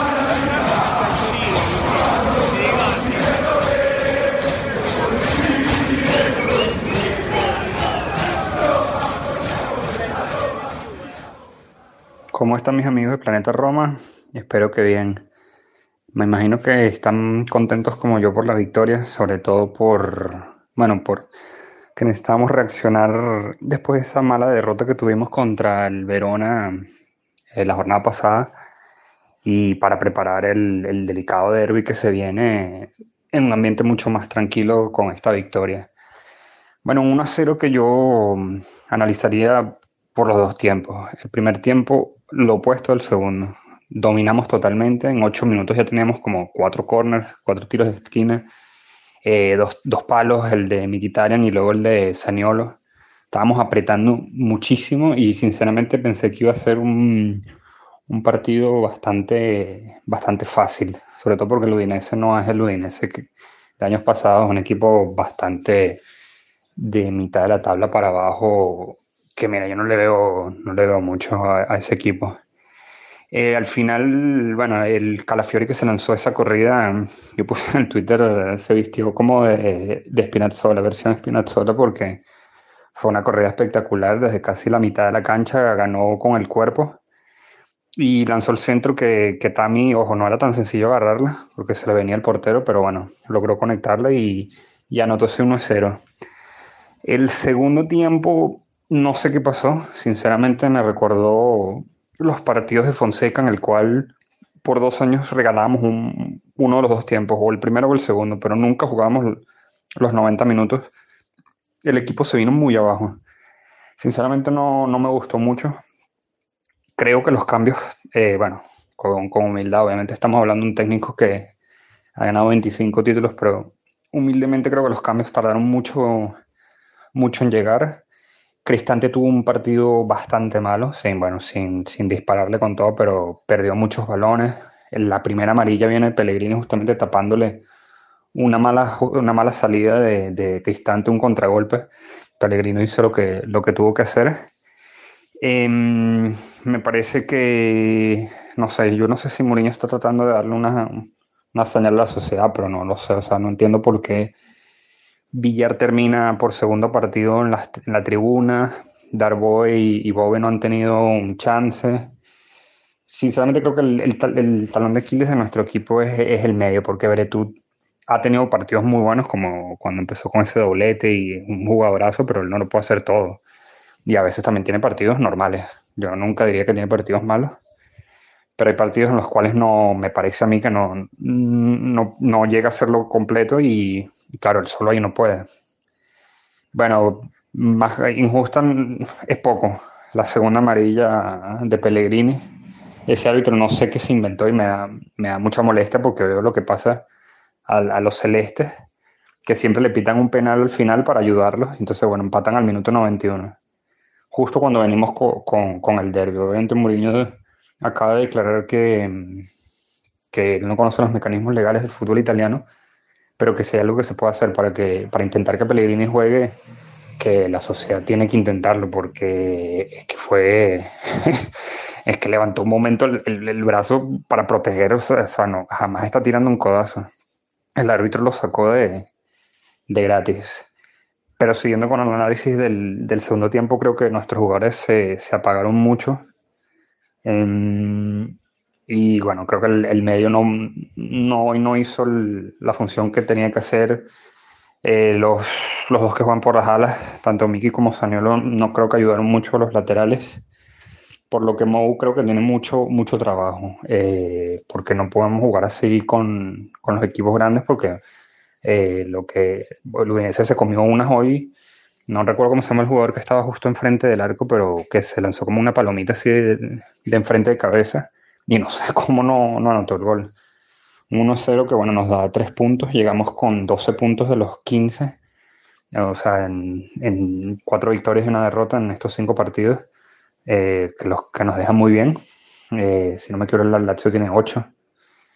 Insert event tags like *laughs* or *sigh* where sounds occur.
¿Cómo están mis amigos de Planeta Roma? Espero que bien. Me imagino que están contentos como yo por la victoria, sobre todo por, bueno, por que necesitábamos reaccionar después de esa mala derrota que tuvimos contra el Verona eh, la jornada pasada y para preparar el, el delicado derby que se viene en un ambiente mucho más tranquilo con esta victoria. Bueno, un 1 a 0 que yo analizaría por los dos tiempos. El primer tiempo lo opuesto al segundo. Dominamos totalmente. En ocho minutos ya teníamos como cuatro corners, cuatro tiros de esquina, eh, dos, dos, palos, el de Mkhitaryan y luego el de Saniolo. Estábamos apretando muchísimo y sinceramente pensé que iba a ser un, un partido bastante, bastante fácil, sobre todo porque el Udinese no es el Udinese que de años pasados, un equipo bastante de mitad de la tabla para abajo que mira, yo no le veo, no le veo mucho a, ese equipo. Eh, al final, bueno, el Calafiori que se lanzó esa corrida, yo puse en el Twitter, se vistió como de, de Spinazzola, versión Spinazzola, porque fue una corrida espectacular, desde casi la mitad de la cancha, ganó con el cuerpo y lanzó el centro que, que Tami, ojo, no era tan sencillo agarrarla, porque se le venía el portero, pero bueno, logró conectarla y, y anotó ese 1-0. El segundo tiempo no sé qué pasó, sinceramente me recordó los partidos de Fonseca en el cual por dos años regalábamos un, uno de los dos tiempos, o el primero o el segundo, pero nunca jugábamos los 90 minutos. El equipo se vino muy abajo. Sinceramente no, no me gustó mucho. Creo que los cambios, eh, bueno, con, humildad, obviamente estamos hablando de un técnico que ha ganado 25 títulos, pero humildemente creo que los cambios tardaron mucho, mucho en llegar Cristante tuvo un partido bastante malo, sin, bueno, sin, sin dispararle con todo, pero perdió muchos balones. En la primera amarilla viene Pellegrini justamente tapándole una mala, una mala salida de, de Cristante, un contragolpe. Pellegrino hizo lo que, lo que tuvo que hacer. Eh, me parece que, no sé, yo no sé si Mourinho está tratando de darle una, una señal a la sociedad, pero no lo sé, o sea, no entiendo por qué Villar termina por segundo partido en la, tribuna. Darboy y, y Bobe no han tenido un chance. Sinceramente creo que el, talón de Aquiles de nuestro equipo es, es el medio, porque Beretut ha tenido partidos muy buenos, como cuando empezó con ese doblete y un jugadorazo, pero él no lo puede hacer todo. Y a veces también tiene partidos normales. Yo nunca diría que tiene partidos malos, pero hay partidos en los cuales no me parece a mí que no, no, no llega a serlo completo y, claro, él solo ahí no puede. Bueno, más injusta es poco. La segunda amarilla de Pellegrini. Ese árbitro no sé qué se inventó y me da, me da mucha molestia porque veo lo que pasa a, los celestes, que siempre le pitan un penal al final para ayudarlos. Entonces, bueno, empatan al minuto 91. Justo cuando venimos con, con, con el derbi. Obviamente Mourinho acaba de declarar que, que no conoce los mecanismos legales del fútbol italiano pero que sea algo que se pueda hacer para, que, para intentar que Pellegrini juegue, que la sociedad tiene que intentarlo, porque es que fue, *laughs* es que levantó un momento el, el, brazo para proteger, o sea, no, jamás está tirando un codazo. El árbitro lo sacó de, de gratis. Pero siguiendo con el análisis del, del, segundo tiempo, creo que nuestros jugadores se, se apagaron mucho. Eh, y bueno, creo que el, el medio no, no, no hizo el, la función que tenía que hacer. Eh, los, los, dos que juegan por las alas, tanto Miki como Saniolo, no creo que ayudaron mucho a los laterales. Por lo que Mou creo que tiene mucho, mucho trabajo. Eh, porque no podemos jugar así con, con los equipos grandes, porque eh, lo que el Udinese se comió unas hoy. No recuerdo cómo se llama el jugador que estaba justo enfrente del arco, pero que se lanzó como una palomita así de, de enfrente de cabeza y no sé cómo no, no anotó el gol. 1-0 que bueno, nos da 3 puntos, llegamos con 12 puntos de los 15, o sea, en, en 4 victorias y una derrota en estos 5 partidos, eh, que, los, que nos dejan muy bien. Eh, si no me quiero, el Lazio tiene 8.